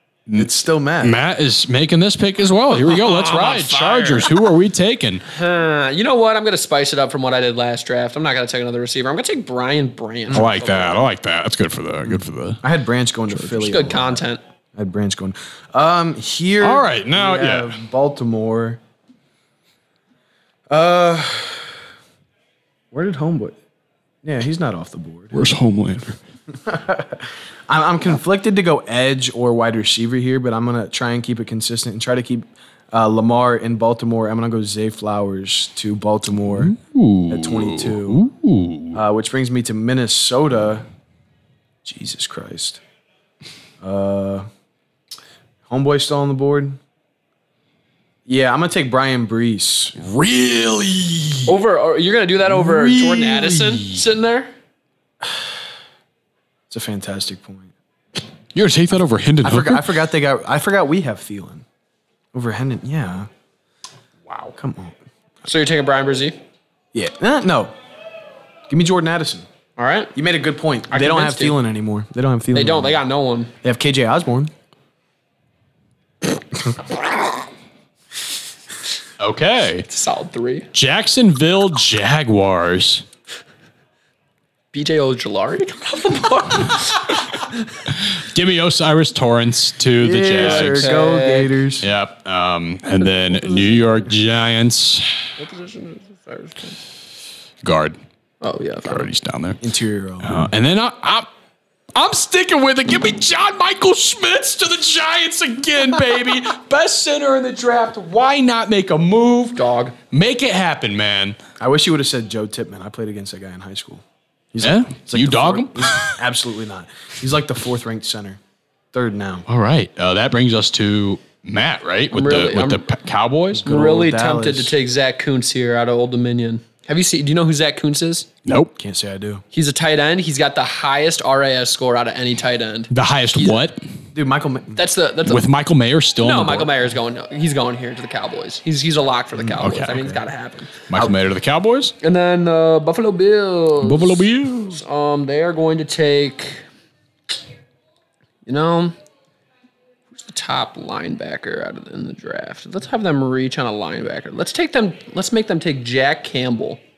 it's still Matt. Matt is making this pick as well. Here we go. Let's ride Chargers. Who are we taking? Uh, you know what? I'm gonna spice it up from what I did last draft. I'm not gonna take another receiver. I'm gonna take Brian Branch. I like that. I like that. That's good for the. Good for the. I had Branch going to Philly. Good content. I had Branch going. Um, here. All right, now, we have yeah. Baltimore. Uh, where did Homeboy? Yeah, he's not off the board. Where's Homelander? I'm, I'm conflicted to go edge or wide receiver here, but I'm gonna try and keep it consistent and try to keep uh, Lamar in Baltimore. I'm gonna go Zay Flowers to Baltimore at 22, Uh, which brings me to Minnesota. Jesus Christ. Uh, homeboy still on the board. Yeah, I'm gonna take Brian Brees. Really? Over or you're gonna do that over Jordan Addison sitting there? It's a fantastic point. You're gonna take that over Hendon I Hooker? forgot. I forgot they got. I forgot we have Thielen over Hendon. Yeah. Wow. Come on. So you're taking Brian Brzee? Yeah. Eh, no. Give me Jordan Addison. All right. You made a good point. they don't have convinced you. Thielen anymore. They don't have Thielen. They don't. They got no one. They have KJ Osborne. Okay. Solid three. Jacksonville Jaguars. BJ Ojolari coming off the board. Give me Osiris Torrance to the Yes, sir. Jags. Go Gators. Yep. Um, and then New York Giants what position is Cyrus? guard. Oh yeah, Guard, he's down there. Interior. O. Uh, and then I, I, I'm sticking with it. Give me John Michael Schmitz to the Giants again, baby. Best center in the draft. Why not make a move? dog. Make it happen, man. I wish you would have said Joe Tipman. I played against that guy in high school. He's Yeah? he's You the dog fourth- him? he's- Absolutely not. He's like the fourth ranked center, third now. All right. Uh, that brings us to Matt, right? With really- the with I'm- the P- Cowboys. I'm really tempted Dallas. to take Zach Kuntz here out of Old Dominion. Have you seen? Do you know who Zach Kuntz is? Nope. Can't say I do. He's a tight end. He's got the highest RAS score out of any tight end. The highest what? Dude, Michael. Ma- That's the that's With a, Michael Mayer still on no the Michael board? Mayer's going. He's going here to the Cowboys. He's he's a lock for the Cowboys. Mm, okay, I mean, it's got to happen. Michael Mayer to the Cowboys. And then uh, Buffalo Bills. Buffalo Bills. Um, they are going to take. You know, who's the top linebacker out of in the draft? Let's have them reach on a linebacker. Let's take them. Let's make them take Jack Campbell.